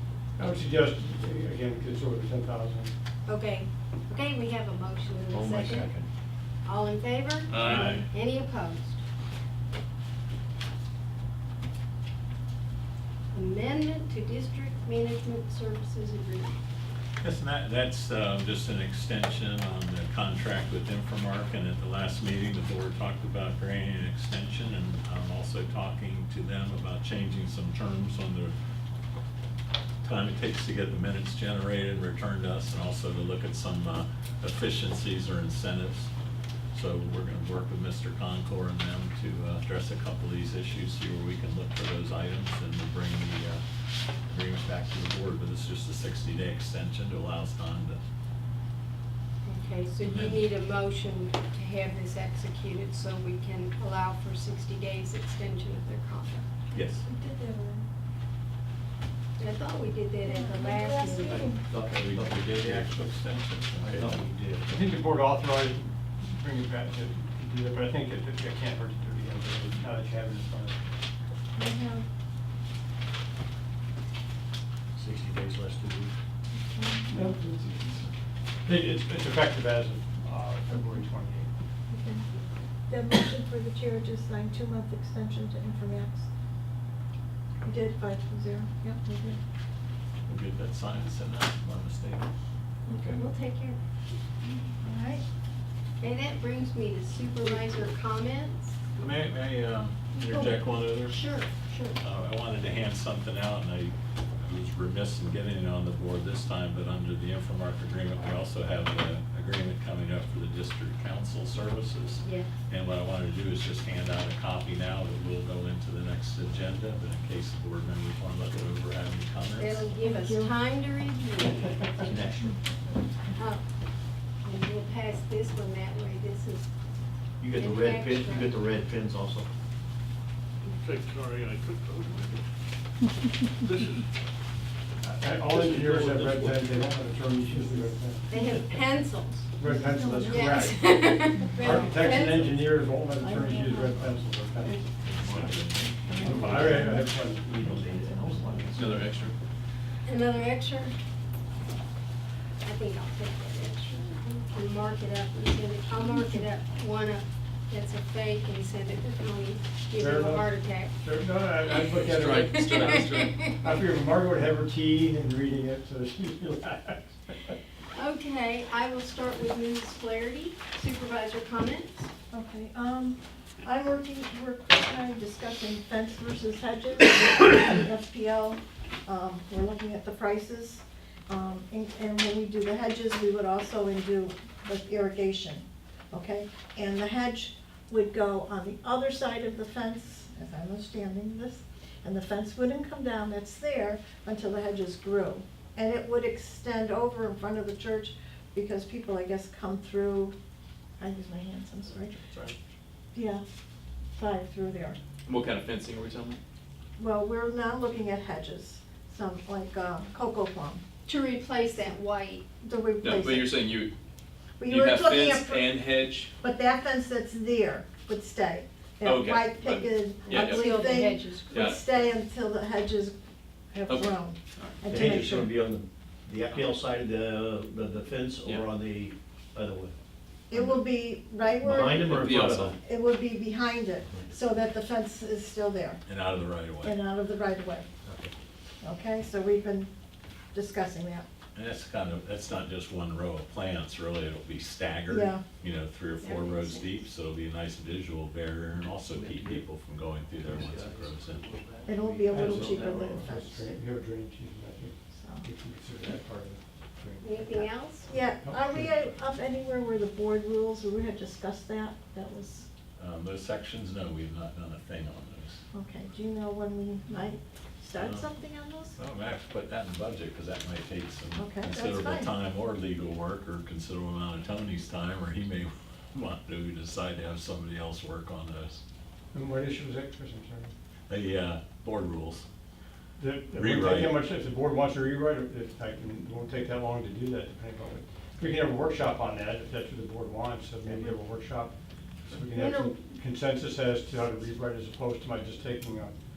I would suggest, again, it's over ten thousand. Okay, okay, we have a motion in Oh, a my second. second. All in favor? Aye. Any opposed? Amendment to district management services agreement. Yes, and that, that's uh, just an extension on the contract with Infomark, and at the last meeting, the board talked about granting an extension, and I'm also talking to them about changing some terms on the time it takes to get the minutes generated, returned to us, and also to look at some uh, efficiencies or incentives. So we're gonna work with Mr. Concord and them to uh, address a couple of these issues, see where we can look for those items, and to bring the uh, agreement back to the board, but it's just a sixty-day extension to allow us time to, Okay, so you need a motion to have this executed so we can allow for sixty days extension of their contract. yes. We did that I one. thought we did that at the last meeting. Thought that we- We did the actual extension. I thought we did. I think the board authorized, bring it back to, to do that, but I think it, it can't hurt to do it again, but now that you have it in front of you. We Mm-hmm. have, Sixty days less to do. Yep. It- It's, it's effective as of, uh, February twenty-eighth. okay. The motion for the chair to sign two-month extension to Informax. We did five to zero, yep, we did. We'll get that signed and sent out, if I'm not mistaken. We'll take care of it. All right. Okay, that brings me to supervisor comments. May, may I um, interject one other? Oh, Sure, sure. Uh, I wanted to hand something out, and I I was remiss in getting it on the board this time, but under the Infomark agreement, we also have an agreement coming up for the district council services. Yeah. And what I wanted to do is just hand out a copy now that will go into the next agenda, but in case the board members want to look it over, have any comments? That'll give us time to review. Connection. Oh, And we'll pass this one that way, this is. You get the red pin, you get the red pins also. Okay, sorry, I took those. This is, I- I- All engineers have red pen, they don't have attorneys use the red They have pencils. pen. Red pencil is Yes. correct. Architects and Pencil. engineers won't let attorneys use red pencils or pencils. I I have We don't one. need it. Another extra? Another extra? I think I'll take that extra. And mark it up and send it, I'll mark it up, one up that's a fake and send it to Tony, give Fair him a enough. heart attack. There- No, I, I look at it. Strike, strike, strike. I figured Margaret would have her tea and reading it, so she'd relax. Okay, I will start with Mrs. Flaherty, supervisor comments. Okay, um, I'm working, we're kind of discussing fence versus hedges, FPL. Um, we're looking at the prices. Um, and, and when we do the hedges, we would also and do the irrigation, okay? And the hedge would go on the other side of the fence, as I'm understanding this, and the fence wouldn't come down, that's there, until the hedges grew. And it would extend over in front of the church, because people, I guess, come through, I use my hands, I'm sorry. Yeah, five through there. What kind of fencing are we talking Well, we're now looking at hedges, some like uh, cocoa plum, To replace that white, to about? No, replace. but you're it. saying you, We you were have looking fence at- and hedge? But that fence that's there would stay. That Okay, white but- picket, yeah, yeah. ugly Until the thing hedges grow. would stay until the hedges have Okay. grown. The and to make hedge is sure- gonna be on the, the FPL side of the, the- the fence Yeah. or on the other one? It will be right Behind where, him or in The front of outside. him? it would be behind it, so that the fence is still there And out of the right of and way. out of the right of way, Okay. okay? So we've been discussing that. And that's kind of, that's not just one row of plants, really, it'll be staggered, Yeah. you know, three or four That makes rows sense. deep, so it'll be a nice visual barrier and also keep people from going through there once it grows in. It will be a little cheaper than a fence, You have drainage easement, so. I think you can consider that part of the drainage. anything else? Yeah, are we up anywhere where the board rules, we had discussed that, that was, Um, those sections, no, we've not done a thing on those. okay, do you know when we might start something on those? Well, we have to put that in budget, because that might take some Okay, that's considerable fine. time or legal work or considerable amount of Tony's time, or he may want to decide to have somebody else work on those. And what issue was that, Chris, I'm sorry? The, uh, board rules. The- It wouldn't take that Rewrite. much, if the board wants to rewrite it, if I can, it won't take that long to do that, depending on it. We can have a workshop on that, if that's what the board wants, so maybe have a workshop. So we can have some consensus as to how to rewrite as opposed to my just taking a,